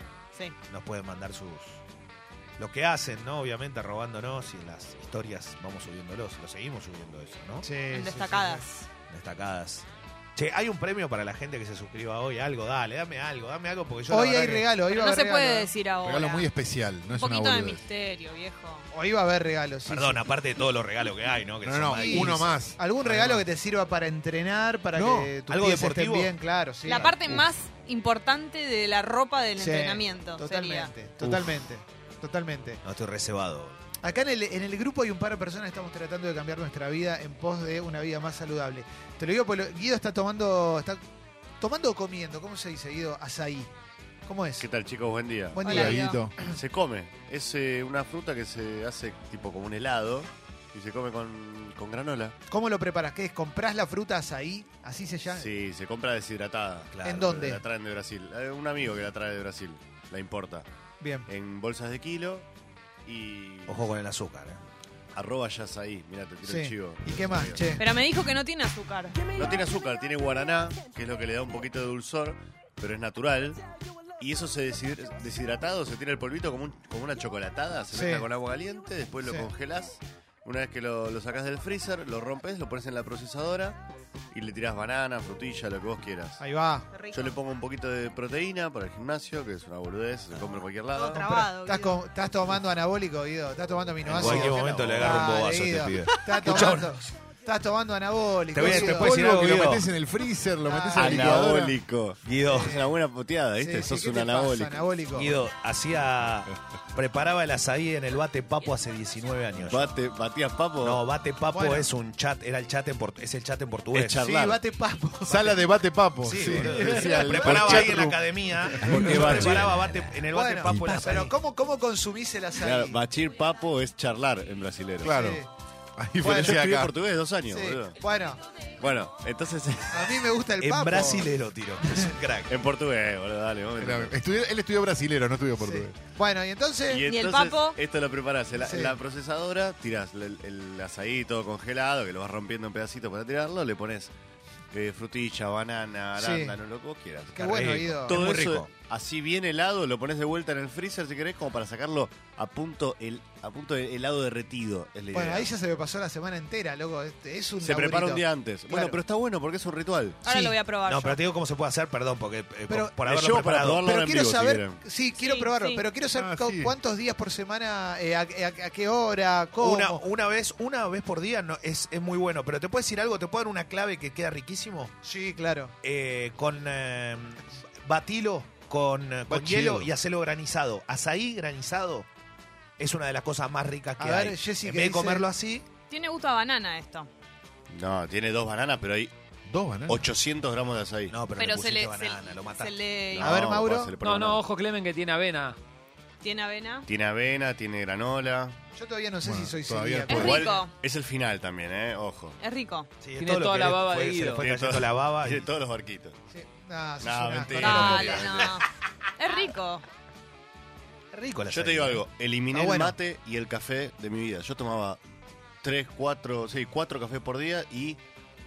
Sí. nos pueden mandar sus. Lo que hacen, ¿no? Obviamente, robándonos y en las historias vamos subiéndolos. Lo seguimos subiendo eso, ¿no? Sí, sí, En sí, destacadas. Destacadas. Che, hay un premio para la gente que se suscriba hoy. Algo, dale, dame algo, dame algo porque sí. yo. la Hoy verdad hay que- regalo, hoy va Pero a no haber se regalo, puede ¿eh? decir ahora. Regalo muy especial, no Un es una poquito de boludez. misterio, viejo. Hoy va a haber regalos. sí, Perdón, sí. aparte de todos los regalos que hay, ¿no? Que No, son no, ahí. uno más. ¿Algún regalo que te sirva para entrenar, para No, que tus algo pies estén deportivo. bien? Claro, sí. La parte más importante de la ropa del Sí, entrenamiento sería. Totalmente, totalmente, totalmente. No estoy reservado. Acá en el, en el grupo hay un par de personas que estamos tratando de cambiar nuestra vida en pos de una vida más saludable. Te lo digo porque lo- Guido está tomando, está tomando o comiendo, ¿cómo se dice Guido? Azaí. ¿Cómo es? ¿Qué tal, chicos? Buen día. Buen Hola, día. Guido. Cuidadito. Se come. Es eh, una fruta que se hace tipo como un helado y se come con, con granola. ¿Cómo lo preparas? ¿Qué es? ¿Comprás la fruta azaí? Así se llama. Sí, se compra deshidratada. Claro. ¿En dónde? La traen de Brasil. Eh, Un amigo que la trae de Brasil. La importa. Bien. En bolsas de kilo y. Ojo con el azúcar, ¿eh? Arroba ya ahí. Mira, te tiro el Sí. chivo. ¿Y qué más, che? Pero me dijo que no tiene azúcar. No tiene azúcar, tiene guaraná, que es lo que le da un poquito de dulzor, pero es natural. Y eso se deshid- deshidratado, se tira el polvito como, un- como una chocolatada, se Sí. mezcla con agua caliente, después lo Sí. congelás. Una vez que lo, lo sacás del freezer, lo rompes, lo pones en la procesadora y le tirás banana, frutilla, lo que vos quieras. Ahí va. Qué rico. Yo le pongo un poquito de proteína para el gimnasio, que es una boludez, se come en cualquier Todo lado. trabado. ¿Estás, Guido. com- estás tomando anabólico, Guido? ¿Estás tomando En aminoácidos? cualquier momento le agarro un Dale, bobazo a este Guido. pibe. Está Escuchá tomando, Estás tomando anabólico. Te voy a- querido. te puedo decir- Polvo que Guido. lo metes en el freezer, lo metes Ah, en la licuadora. Anabólico. Guido, Es una buena poteada, ¿viste? Sí, sí, Sos ¿qué un te pasa, anabólico. anabólico? Eh, Guido hacía. Preparaba el azaí en el bate papo hace 19 años. Bate, batías papo. No, bate papo Bueno. es un chat, era el chat en portu- es el chat en portugués. Es chat. Sí, charlar. bate papo. Sala de bate papo. Sí, Sí, boludo. decía el- preparaba por ahí en la chatroom. academia. Porque yo va- preparaba bate, en el bate Bueno, papo el azaí. pero ¿cómo, cómo consumís el azaí? Claro, bachir papo es charlar en brasilero. Claro. Sí. A Bueno, yo diferencia de escribí acá. portugués dos años, Sí. boludo. Bueno, Bueno, entonces a mí me gusta el En papo. brasilero tiro. Es un crack. en portugués, boludo, dale, vamos. Era- estudió- él estudió brasilero, no estudió portugués. Bueno, y entonces... Y Ni el entonces, papo. esto lo preparás en la, Sí. en la procesadora, tirás el, el azaí todo congelado, que lo vas rompiendo en pedacitos para tirarlo, le pones eh, frutilla, banana, Sí. arándano, lo que vos quieras. Qué bueno, rico. Guido. Todo muy eso, rico. así bien helado, lo pones de vuelta en el freezer si querés, como para sacarlo a punto, el, a punto de helado derretido. Es la Bueno, idea. ahí ya se me pasó la semana entera, loco. Este Es un Se prepara un laburito. día antes. Bueno, Claro. pero está bueno porque es un ritual. Ahora Sí. lo voy a probar. No, yo. pero te digo cómo se puede hacer, perdón, porque eh, Pero- por- por Le haberlo llevo para preparado. probarlo. Pero en quiero vivo, si saber, quieren. sí, quiero Sí, probarlo, sí. pero quiero saber Ah, cu- sí. cuántos días por semana, eh, a, a- a qué hora, cómo. Una, una vez, una vez por día no, es, es muy bueno. Pero te puedo decir algo, te puedo dar una clave que queda riquísimo. Sí, claro. Eh, con eh, batilo, con, eh, con Batido. hielo y hacelo granizado. Azaí granizado es una de las cosas más ricas que A ver, hay. Jessy, en ¿qué vez de dice? comerlo así, Tiene gusto a banana esto. No, tiene dos bananas, pero hay Dos bananas. 800 gramos de azaí. ¿Eh? no, pero, Pero le se le. pusiste banana, se, lo se mataste. le- Eh. A ver, Mauro. pásale por No, banana. no, ojo Clemen que tiene avena. Tiene avena. Tiene avena, tiene granola. Pues Yo todavía no sé Bueno, si soy todavía celíaco. Es Bueno. rico. es el final también, ¿eh? Ojo. Es rico. Sí, Tiene todo lo toda que la le baba fue- de Se le Guido. fue cayendo la baba. Tiene y- todos los barquitos. Sí. No, sos No, un asco. mentira. Dale, no, no. Es rico. rico la Yo te azaí. digo algo. Eliminé Ah, bueno. el mate y el café de mi vida. Yo tomaba 3, 4, 6, 4 cafés por día y